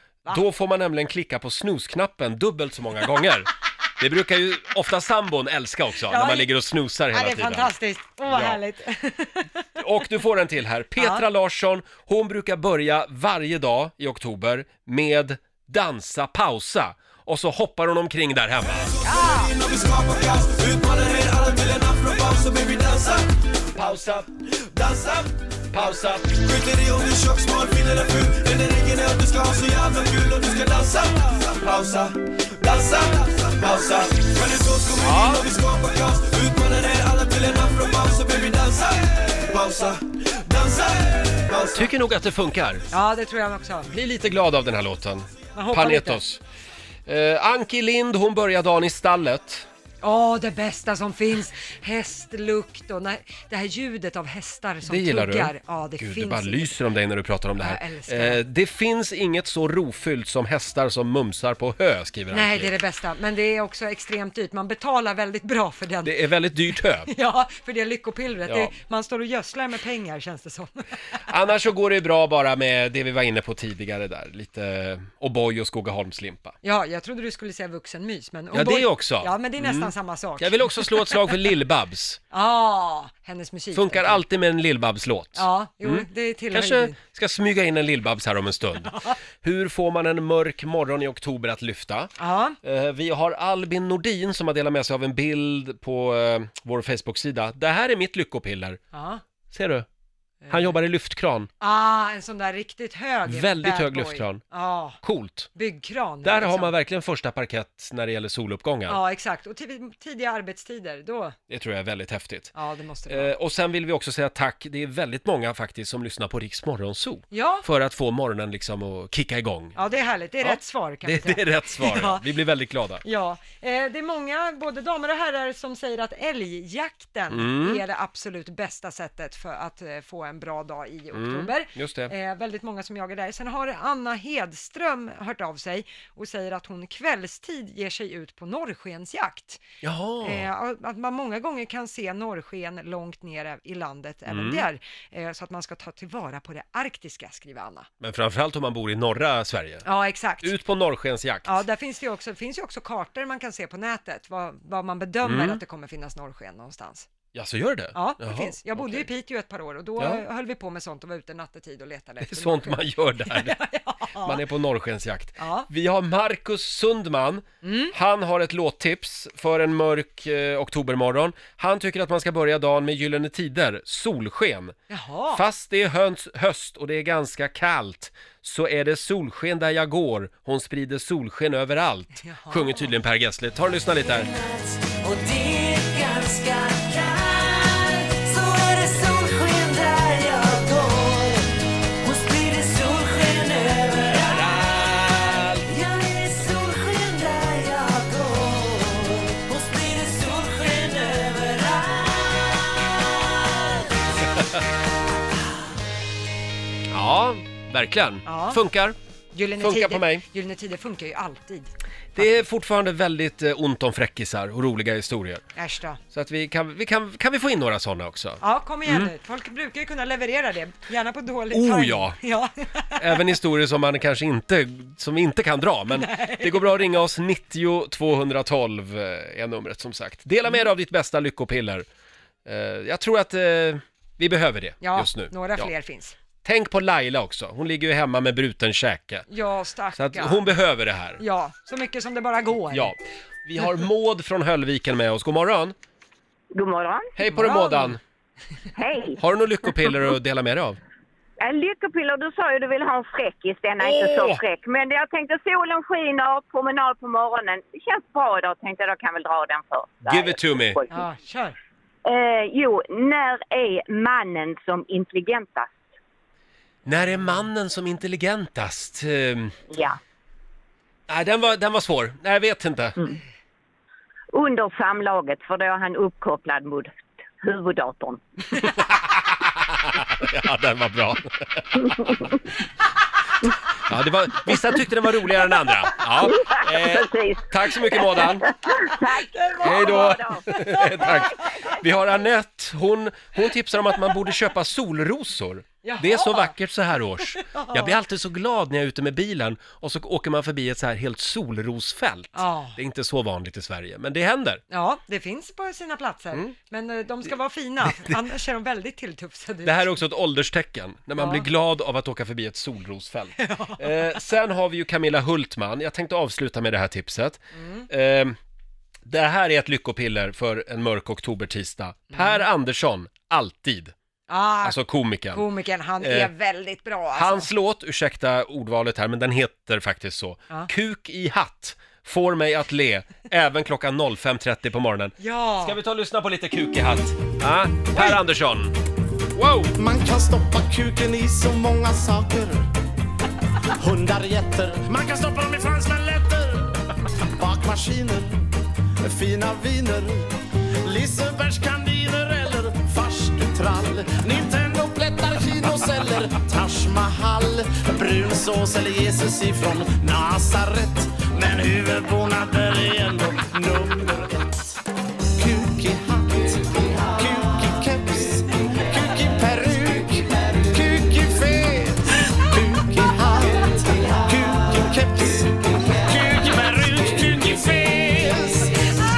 Då får man nämligen klicka på snusknappen dubbelt så många gånger. Det brukar ju ofta sambon älska också, när man det- ligger och snusar hela Ja, det är tiden. fantastiskt. Åh, vad Ja. härligt. Och du får en till här. Petra Ja. Larsson, hon brukar börja varje dag i oktober med dansa, pausa. Och så hoppar hon omkring där hemma. Pausa, dansa, pausa Skiter i om du är tjock, smal, fin eller ful Enda regeln är att du ska ha så jävla kul och du ska dansa Pausa, dansa, pausa Men det är så ska vi in och vi skapar kaos Utmanar er alla till en afropaus så baby dansa Pausa, dansa, pausa Tycker nog att det funkar. Ja, det tror jag också. Bli lite glad av den här låten. Man hoppar Panetos. Eh, Anki Lind, hon börjar dagen i stallet. Ja, det bästa som finns. Hästlukt och när, det här ljudet av hästar som det gillar tuggar. du? Ja, det Gud, finns det bara inget. lyser om dig när du pratar om det Jag här. älskar det. Eh, det finns inget så rofyllt som hästar som mumsar på hö, skriver Nej, Anki. det är det bästa. Men det är också extremt dyrt. Man betalar väldigt bra för den. det är väldigt dyrt hö. Ja, för det lyckopillret. Ja. Det, man står och gödslar med pengar känns det som. Annars så går det ju bra bara med det vi var inne på tidigare där, lite O'boy och Skogaholmslimpa. Ja, jag trodde du skulle säga vuxenmys, men... Ja, det också. Ja, men det är nästan Mm. samma sak. Jag vill också slå ett slag för Lill-Babs. Ja, hennes musik. Funkar tänker jag. alltid med en Lill-Babs-låt. Ja, jo, Mm. det tillhör ju Kanske ska smyga in en Lill-Babs här om en stund. Hur får man en mörk morgon i oktober att lyfta? Ja. Eh, Vi har Albin Nordin som har delat med sig av en bild på eh, vår Facebook-sida. Det här är mitt lyckopiller. Ja. Ser du? Eh. Han jobbar i lyftkran. Ah, en sån där riktigt hög Väldigt bad hög boy. Ah. lyftkran. Ja, Coolt. byggkran. Där har liksom. man verkligen första parkett när det gäller soluppgångar. Ja, exakt. Och tid- tidiga arbetstider, då... Det tror jag är väldigt häftigt. Ja, det måste det vara. Eh, och sen vill vi också säga tack. Det är väldigt många faktiskt som lyssnar på Riks Morgonzoo. Ja. För att få morgonen liksom att kicka igång. Ja, det är härligt. Det är Ja. rätt svar kan vi Det, säga. det är rätt svar. Ja. ja. Vi blir väldigt glada. Ja, eh, det är många, både damer och herrar, som säger att älgjakten Mm. är det absolut bästa sättet för att eh, få en bra dag i Mm, oktober. just det. Eh, väldigt många som jagar där. Sen har Anna Hedström hört av sig och säger att hon kvällstid ger sig ut på norrskensjakt. Jaha. Eh, att man många gånger kan se norrsken långt nere i landet även Mm. där. Eh, så att man ska ta tillvara på det arktiska, skriver Anna. Men framförallt om man bor i norra Sverige. Ja, exakt. Ut på norrskensjakt. Ja, där finns det ju också, finns ju också kartor man kan se på nätet, vad, vad man bedömer Mm. att det kommer finnas norrsken någonstans. Ja, så gör det? Ja, det Jaha, finns. Jag bodde okej. i Piteå ett par år och då Ja. höll vi på med sånt och var ute nattetid och letade Det är efter sånt man norrsken. gör där. Man är på norrskensjakt. Ja. Vi har Marcus Sundman. Mm. Han har ett låttips för en mörk eh, oktobermorgon. Han tycker att man ska börja dagen med Gyllene Tider, Solsken. Jaha. Fast det är höns, höst och det är ganska kallt så är det solsken där jag går. Hon sprider solsken överallt. Sjunger tydligen Per Gessle. Ta och lyssna lite här. Och det kan ganska kall Så är det solsken där jag går Hon sprider solsken överallt Ja, det är solsken där jag går Hon sprider solsken överallt Ja, verkligen. Ja. Funkar. Gyllene Funkar tider, på mig. Gyllene Tider funkar ju alltid. Det är fortfarande väldigt eh, ont om fräckisar och roliga historier. Äsch då. Så att vi kan, vi kan, kan vi få in några sådana också? Ja, kom igen Mm. nu. Folk brukar ju kunna leverera det. Gärna på dålig Oh, timing. ja. ja. Även historier som man kanske inte, som vi inte kan dra, men Nej. det går bra att ringa oss. 90 212 eh, är numret som sagt. Dela med dig av ditt bästa lyckopiller. Eh, Jag tror att eh, vi behöver det Ja, just nu. några Ja. fler finns. Tänk på Laila också, hon ligger ju hemma med bruten käke. Ja, Så att stackarn. hon behöver det här. Ja, så mycket som det bara går. Ja. Vi har Maud från Höllviken med oss, god morgon. God morgon. Hej på dig God morgon. Maudan! Hej! Har du några lyckopiller att dela med dig av? Eh, Lyckopiller, du sa ju du ville ha en fräckis. Den är inte så Åh! fräck. Men jag tänkte solen skiner, promenad på morgonen. Det känns bra idag tänkte jag, då kan väl dra den först. Give it to me! Ja, kör. Eh, jo, när är mannen som intelligentast? När är mannen som intelligentast? Ehm, Ja. Nej, den var, den var svår. Nej, jag vet inte. Under samlaget, för då är han uppkopplad mot huvuddatorn. Ja, den var bra. Ja, det var, vissa tyckte den var roligare än andra. Ja, Eh, Precis. tack så mycket Madan. Hej då! Tack. Vi har Anette. Hon, hon tipsar om att man borde köpa solrosor. Jaha. Det är så vackert så här års. Jag blir alltid så glad när jag är ute med bilen och så åker man förbi ett så här helt solrosfält. Ja. Det är inte så vanligt i Sverige, men det händer. Ja, det finns på sina platser, Mm. men eh, de ska vara fina, annars är de väldigt tilltufsade. Det här är också ett ålderstecken, när man Ja. blir glad av att åka förbi ett solrosfält. Eh, sen har vi ju Camilla Hultman, jag tänkte avsluta med det här tipset. Mm. Eh, det här är ett lyckopiller för en mörk Mm. oktobertisdag. Per Andersson, alltid. Ah, Alltså komikern. komikern, han Eh, är väldigt bra alltså. Hans låt, ursäkta ordvalet här, men den heter faktiskt så. Ja. Kuk i hatt får mig att le, även klockan 05.30 på morgonen. Ja. Ska vi ta och lyssna på lite kuk i hatt? Ja, per Andersson. Wow! Man kan stoppa kuken i så många saker. Hundar, getter. Man kan stoppa dem i fransmaletter. Bakmaskiner. Fina viner. Lisebergskandiner eller farstutrall. Nintendo-plättar, kinoceller. Taj Mahal. Brun sås eller Jesus ifrån Nazaret. Men huvudbonader är ändå nummer ett. Kuk i hatt. Kuk i keps. Kuk i peruk, kuk i fes, kuk i hatt, kuk i keps, kuk i peruk, kuk i fes.